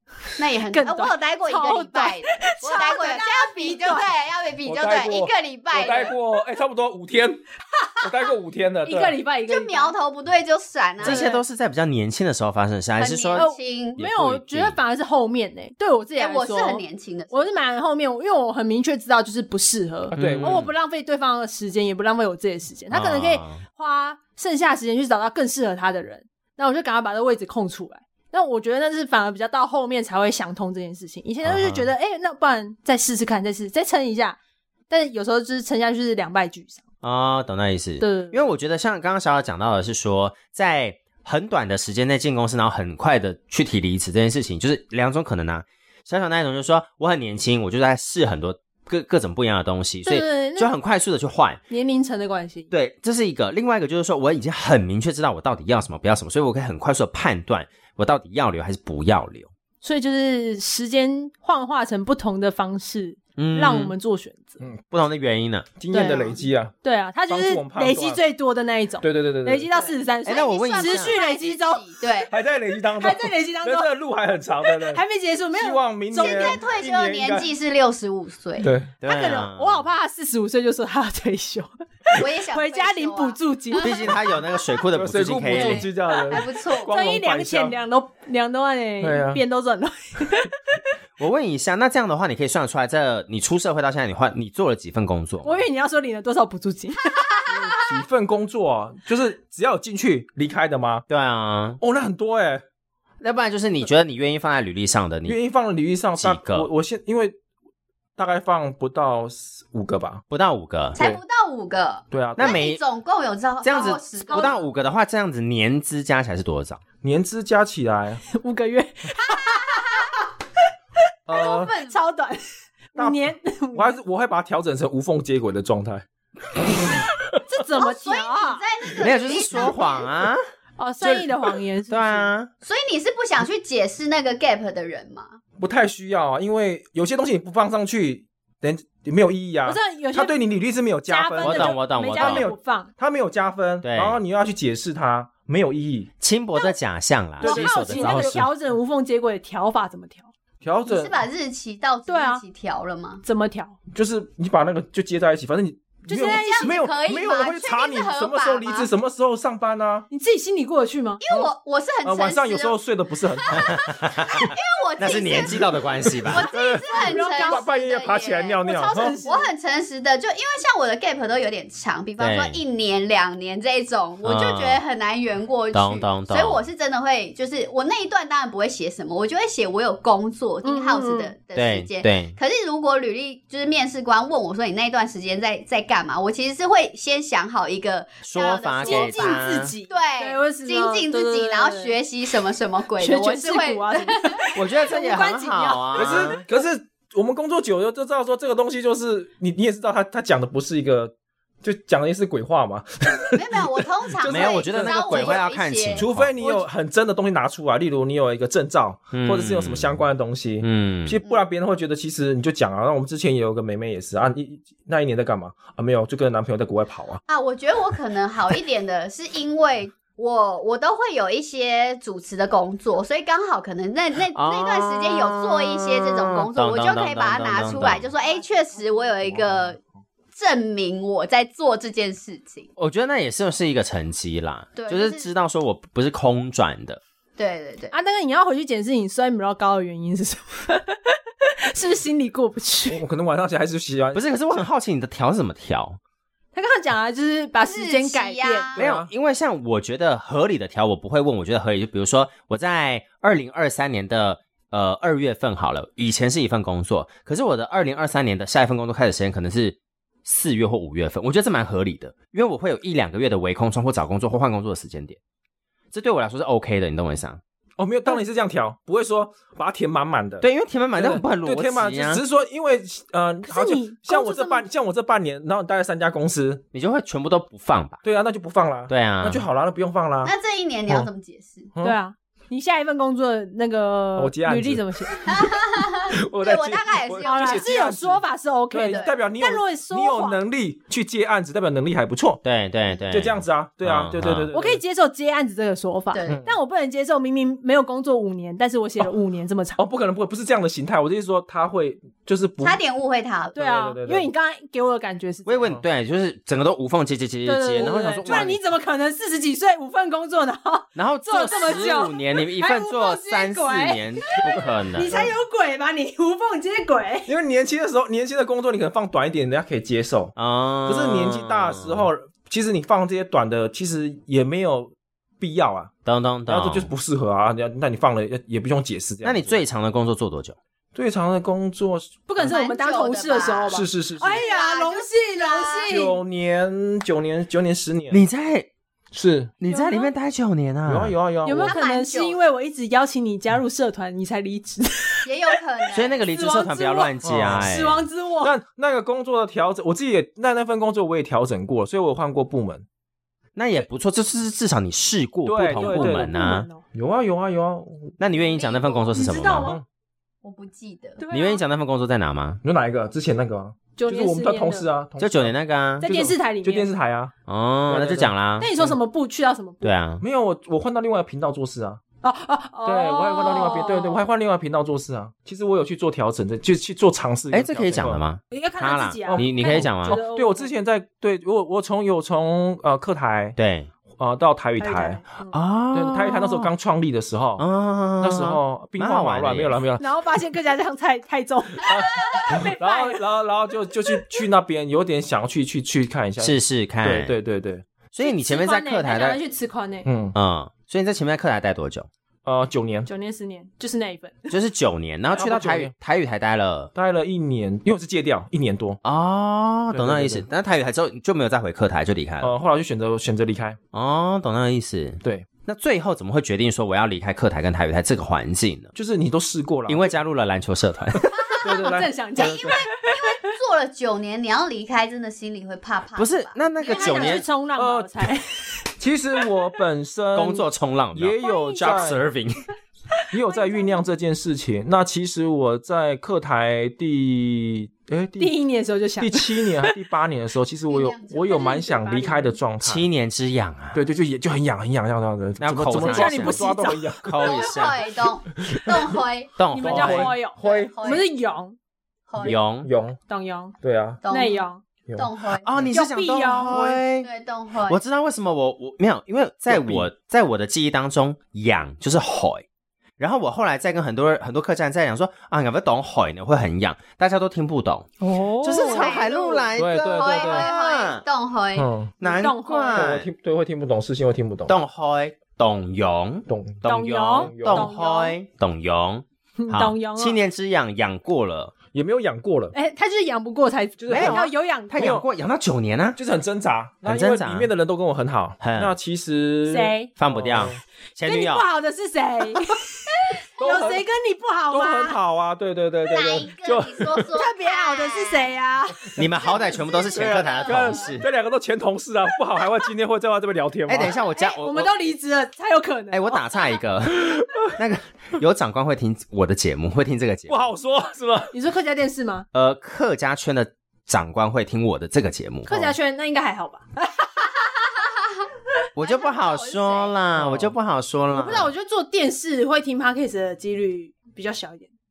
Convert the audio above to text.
那也很更呃短我有待过一个超礼拜的，我有待过，现在要比就对了，要比我比就待过对，一个礼我待拜的，过哎，差不多五天，我待过五天的，一啊对个礼拜一个就礼拜苗头不对就闪啊，这些都是在比较年轻的时候发生的事，还很是说哦年轻。也没不有，我一觉得定反而是后面呢、对我自己哎来，说，我是很年轻的，我是蛮后面，因为我很明确知道就是不适合，啊对，嗯而我不浪费对方的时间，也不浪费我自己的时间。他可能可以啊花剩下的时间去找到更适合他的人，那我就赶快把这个位置空出来。那我觉得那是反而比较到后面才会想通这件事情，以前就是啊觉得哎、诶那不然再试试看，再试再撑一下，但是有时候就是撑下去是两败俱伤。啊，懂那意思。对，因为我觉得像刚刚小小讲到的是说，在很短的时间内进公司，然后很快的去提离职这件事情，就是两种可能啊。小小那一种就是说我很年轻，我就在试很多各各种不一样的东西，所以对对对那就很快速的去换。年龄层的关系，对，这是一个。另外一个就是说，我已经很明确知道我到底要什么，不要什么，所以我可以很快速的判断我到底要留还是不要留。所以就是时间幻化成不同的方式，嗯让我们做选择。不同的原因呢、经验的累积啊，对啊，他就帮是助我们判断累积最多的那一种，对对对对哦累对积，到四十三岁哎。那我问一下持续累 积中， 对，还在累积当中，还在累积 当中人，生的路还很长，对不对？还没结束，没有希望明年现在退休的年纪是六十五岁，对，对他可啊能我好怕他四十五岁就说他要退休，我也想啊回家领补退休助金， 毕竟他有那个水库的补有助水金库补可以助领。金这样啊，还的，不错。光这荣一返两乡钱两都两多万对哎，啊边都赚了。我问一下，那这样的话，你可以算得出来，这你出社会到现在，你换你做了几份工作？我以为你要说领了多少补助 金，几份工作啊，就是只要有进去离开的吗？对啊，哦，那很多哎、要不然就是你觉得你愿意放在履历上的，你愿意放的履历上几大个我我现因为大概放不到四五个吧。不到五个，才不到五个，对啊，那你每总共有超这样超过十子个不到五个的话，这样子年资加起来是多少？年资加起来，五个月 呃，份吧超短，那五年，我还是我会把它调整成无缝接轨的状态。 这怎么所以调啊你？在那个没有，就履是历上说谎 啊，哦，善意的谎言，对，啊，所以你是不想去解释那个 gap 的人吗？不太需要啊，因为有些东西你不放上去，人也没有意义啊我知。道有些它对你履历是没有加加分分的，我的懂就我懂没我加懂分不放，它没有加分，对然后你又要去解释它，没有意义。轻薄的假象啦，对我对棘手哦好的奇那招个数。调整无缝接轨的调法怎么调？调你整是把日期到对啊日期调了吗？怎么调？就是你把那个就接在一起，反正你就没有接在一起没有可以吗没有人会查你确定是合什么时候法离吗职，什么时候上班啊。你自己心里过得去吗？因为我我是很呃，诚实、哦 晚上有时候，睡得不是很好，因为我我那自己是年纪到的关系吧？我自己是很诚实的耶半半夜爬起来尿尿，我哈超诚实我很诚实的，就因为像我的 gap 都有点长，比方说对嗯一年、两年这一种，我就觉得很难圆过去。懂懂懂所以我是真的会，就是我那一段当然不会写什么，我就会写我有工作嗯 in house 的、的对时间。对，可是如果履历就是面试官问我说你那一段时间在在干嘛，我其实是会先想好一个说法这样给的精进他呃自。己，对我也嗯对知道精进对自对己，对然后对学习什么什么鬼学的，爵我士是会鼓啊什 么的，我觉得这也无关很紧要好啊。可是 可是我们工作久了就知道说这个东西就是你你也知道他他讲的不是一个，就讲的也是鬼话嘛， 没有没有，我通常会没有我觉得那个稍微鬼会要有一看些清楚除非你有很真的东西拿出来，例如你有一个证照，嗯或者是有什么相关的东西。嗯其，实不然，别人会觉得其实你就讲啊。那我们之前也有个妹妹也是啊，你那一年在干嘛啊？没有，就跟男朋友在国外跑啊。啊，我觉得我可能好一点的是因为。我我都会有一些主持的工作，所以刚好可能那那、那段时间有做一些这种工作，啊我就可以把它拿出来，懂懂懂懂懂就说哎，确实我有一个证明我在做这件事情。我觉得那也是是一个成绩啦，对就就是是知道说我不是空转的，对对对，啊，但是你要回去检视你摔比较高的原因是什么， 是不是心里过不去？我我可能晚上还是喜欢不，是。可是我很好奇你的调是怎么调？嗯他刚刚讲啊，就是把时间改变日期，啊没有，因为像我觉得合理的调，我不会问。我觉得合理，就比如说我在二零二三年的呃二月份好了，以前是一份工作，可是我的二零二三年的下一份工作开始时间可能是四月或五月份，我觉得这蛮合理的，因为我会有一两个月的围空窗或找工作或换工作的时间点，这对我来说是 OK 的，你懂我意思啊？哦，没有，当然是这样调，不会说把它填满满的。对，因为填满满这很不很对填逻满辑啊只，是说因为呃，好像你工像作我这这么半像我这半年，然后大概三家公司，你就会全部都不放吧？对啊，那就不放啦，对啊，那就好啦，那不用放啦。嗯那这一年你要怎么解释？嗯对啊。你下一份工作的那个我接案子履历怎么写？我对在我接大概也是我有好就啦，写是接有案子说法是 OK 对，的，代表你有但如果你说你有谎能力去接案子，代表能力还不错，对对对，就这样。子啊，对啊哎嗯，对对对对，对我可以接受接案子这个说法，对，嗯但我不能接受明明没有工作五年，但是我写了五年这么长。哦，不可能，不不是这样的形态，我的意思说他会就是不差点误会他了。对啊，对对对对因为你刚刚给我的感觉是这我也样，问，对，就是整个都无缝接接接接对对接，对然后想说，对不哇，然你怎么可能四十几岁五份工作呢？然后做这么十久五年，你们一还份无做缝接三四轨年，不 可能。你才有鬼吧？你无缝接轨，因为年轻的时候，年轻的工作你可能放短一点，人家可以接受。啊，可是年纪大的时，候，其实你放这些短的，其实也没有必要啊。当当然当，后这就是不适合啊，你要那你放了也也不用解释这样嗯那子。你最长的工作做多久？最长的工作是不可能是我们当同事的时候吧？是是是是哎啊呀，荣幸荣幸！九年九年九年十年，你在是啊你在里面待九年啊有啊？啊有啊有啊，有没有我可能是因为我一直邀请你加入社团，你才离职？也有可啊能。所以那个离职社团不要乱加，哎 死，亡之握，那那个工作的调整，我自己也那那份工作我也调整过，所以我有换过部门。那也不错，这是至少你试过对不同对部对门啊。哦有啊有啊有啊，那你愿意讲那份工作是什么你知道吗？吗我不记得。对啊你愿意讲那份工作在哪吗？你说哪一个？之前那个吗？九就是年我十们年的的同事，啊，同事就九年那个啊在，电视台里面，就电视。台啊，哦，那对对就讲啦那。你说什么部去到什么部？对啊，没有我我换到另外一个频道做事啊，哦哦哦，对我还换到另外一边，对对，我还换另外一个频道做事啊。其实我有去做调整的，就去做尝试。哎，这可以讲的？吗？你要看他自己啊他啦。你你可以讲吗觉得哦对我之前在对我我从有从呃客台对呃到台语台语台，哦嗯啊对台语台那时候刚创立的时候，啊那时候兵荒马蛮好玩乱，的没有了没 有了。然后发现各家这样太太重，然被拜后，然后，然后就就去去那边，有点想要去去去看一下。，试试看。对对对对，所以你前面在课台赶快待，去吃宽呢，嗯嗯，所以你在前面在课台待 多久？呃，九年九年十年就是那一份，就是九年，然后去到台差不多九语年台语台待了。待了一年，因为我是戒掉一年多，哦，对懂那个意对思对。但台语台之后就没有再回课台，就离开了。呃，后来就选择选择离开。哦，懂那个意思。对，那最后怎么会决定说我要离开课台跟台语台这个环境呢？就是你都试过了，因为加入了篮 球社团。对 对正对，想讲，做了九年，你要离开，真的心里会怕怕。不是，那那个九因为他想年去冲浪嘛，呃我猜。其实我本身 工作冲浪有没有也有 job 在 serving， 也有在酝酿这件事情。那其实我在课台第哎 第第一年的时候就 想第，七年还是第八年的时候，其实我 有酝酿着我有蛮想离开的状态七。年之痒啊，对对，就也就很痒很痒，痒痒的，那怎么口怎么才抓像怎你不么洗抓都澡很痒。抠东一 下，会东东辉动你们叫灰花友，灰哦我们是泳，灰勇勇，懂泳，对啊，东内泳，勇东辉哦，你有是想必动哦要灰？对东辉，哎我知道为什么我我没有，因为在有病我在我的记忆当中，痒就是海，然后我后来再跟很多人很多客栈在讲说啊，你不懂海呢会很痒，大家都听不懂，哦就是从海陆来的，对对回回回，动哎回，嗯，难懂对我怪听对会听不懂，事情会听不懂，董海、董永、懂董永、永董海、董 永。好懂羊七年之痒养过了，也没有养过了，哎、他就是养不过才，就是没有啊要有养他没有养过养到九年啊，就是很挣扎。那很因为挣扎里面的人都跟我很好，嗯那其实谁？放不哦掉前跟女你友不。好的是谁？都有很谁跟你不好都很吗？好啊，对对对对哪一对，个？就你说说，特别好的是？谁呀、啊？你们好歹全部都是前客台的同事。这两个都前同事啊，不好还会今天会在这边聊天吗？哎、等一下，我加、我们都离职了才有可能。哎、我打岔一 个，那个有长官会听我的节目， 会听这个节不目。好说是吧？你说客家电视吗？呃，客家圈的长官会听我的这个节目，客家圈那应该还好吧？哦我就哎不好说啦，哦我就不好说啦。不知道，我觉得做电视会听 podcast 的几率比较小一点。